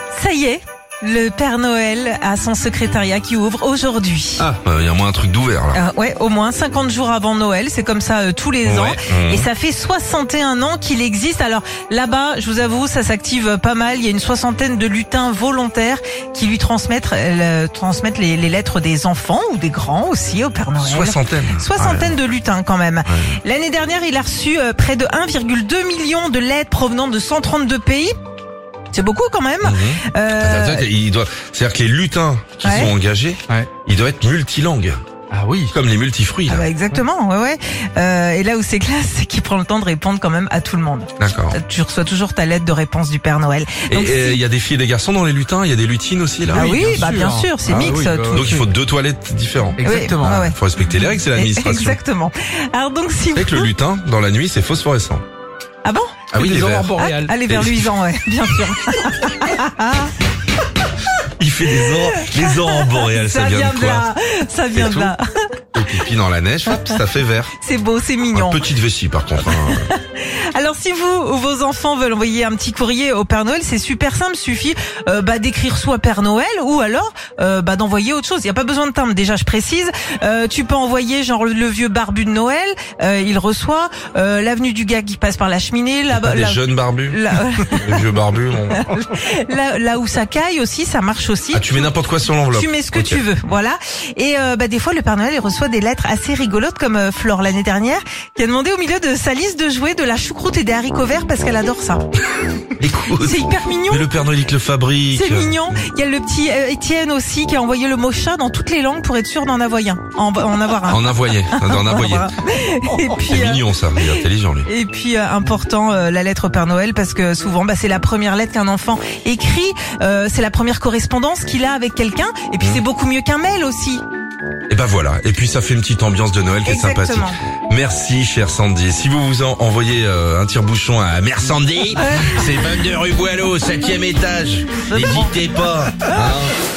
Ça y est, le Père Noël a son secrétariat qui ouvre aujourd'hui. Ah, il y a moins un truc d'ouvert là. Euh, ouais, au moins 50 jours avant Noël, c'est comme ça euh, tous les Ouais, ans. mhm. Et ça fait 61 ans qu'il existe. Alors là-bas, je vous avoue, ça s'active euh, pas mal. Il y a une soixantaine de lutins volontaires qui lui transmettent, euh, le- transmettent les, les lettres des enfants ou des grands aussi au Père Noël. Soixantaine. Ah Soixantaine de lutins quand même. L'année dernière, il a reçu euh, près de 1,2 million de lettres provenant de 132 pays. C'est beaucoup quand même. Ouais. Mhm. Euh, Attends, attends, il doit- C'est-à-dire que les lutins qui Ouais. sont engagés, Ouais. ils doivent être multilangues, Ah oui. comme les multifruits. Ah là. bah exactement, ouais ouais. Euh, et là où c'est classe, c'est qu'il prend le temps de répondre quand même à tout le monde. D'accord. Tu reçois toujours ta lettre de réponse du Père Noël. Et Donc, et il y a des filles et des garçons dans les lutins, il y a des lutines aussi là. Ah oui, bah, bien sûr, c'est mix, tout. Ah bah, Donc il faut deux toilettes différentes. oui, Exactement. Ah ouais, ouais. Faut respecter les règles, c'est l'administration. Exactement. Alors donc si C'est que le vous... lutin dans la nuit, c'est phosphorescent. Ah bon Ah oui, les les aurores verts. ah, boréales. Allez vers Et- Luisan, ouais, bien sûr. Il fait des aurores, les aurores boréales, ça, vient de quoi là. Ça vient de tout. là. Et pipi dans la neige, hop, ça fait vert. C'est beau, c'est Une mignon. petite vessie par contre. hein. Alors si vous ou vos enfants veulent envoyer un petit courrier au Père Noël, c'est super simple, suffit euh, bah, d'écrire soit Père Noël ou alors euh, bah, d'envoyer autre chose. Il n'y a pas besoin de timbre, déjà je précise. Euh, tu peux envoyer genre le, le vieux barbu de Noël, euh, il reçoit euh, l'avenue du gars qui passe par la cheminée, là, Pas des Ah bah là, jeunes barbus, là- des vieux barbus. on- là- là où ça caille aussi, ça marche aussi. Ah, tu mets n'importe quoi sur l'enveloppe. Tu mets ce que Ok. tu veux, voilà. Et euh, bah, des fois, le Père Noël il reçoit des lettres assez rigolotes, comme euh, Flore l'année dernière, qui a demandé au milieu de sa liste de jouets de la choucroute et des haricots verts parce qu'elle adore ça. Écoute. C'est hyper mignon. Mais le Père Noël il te le fabrique. C'est mignon. Il y a le petit euh, Étienne aussi qui a envoyé le mot chat dans toutes les langues pour être sûr d'en avoir un. En, en avoir un. Ah, En avoyer, en avoyer. Et puis, Oh. C'est euh, mignon ça, il est intelligent lui. et puis euh, important, euh, la lettre au Père Noël, parce que souvent, bah, c'est la première lettre qu'un enfant écrit, euh, c'est la première correspondance qu'il a avec quelqu'un, et Mmh. puis c'est beaucoup mieux qu'un mail aussi. Et ben voilà, et puis ça fait une petite ambiance de Noël qui est sympathique. Exactement. Merci cher Sandy. Si vous vous en envoyez euh, un tire-bouchon à Mère Sandy, c'est 22 rue Boileau, 7ème étage. N'hésitez pas. hein.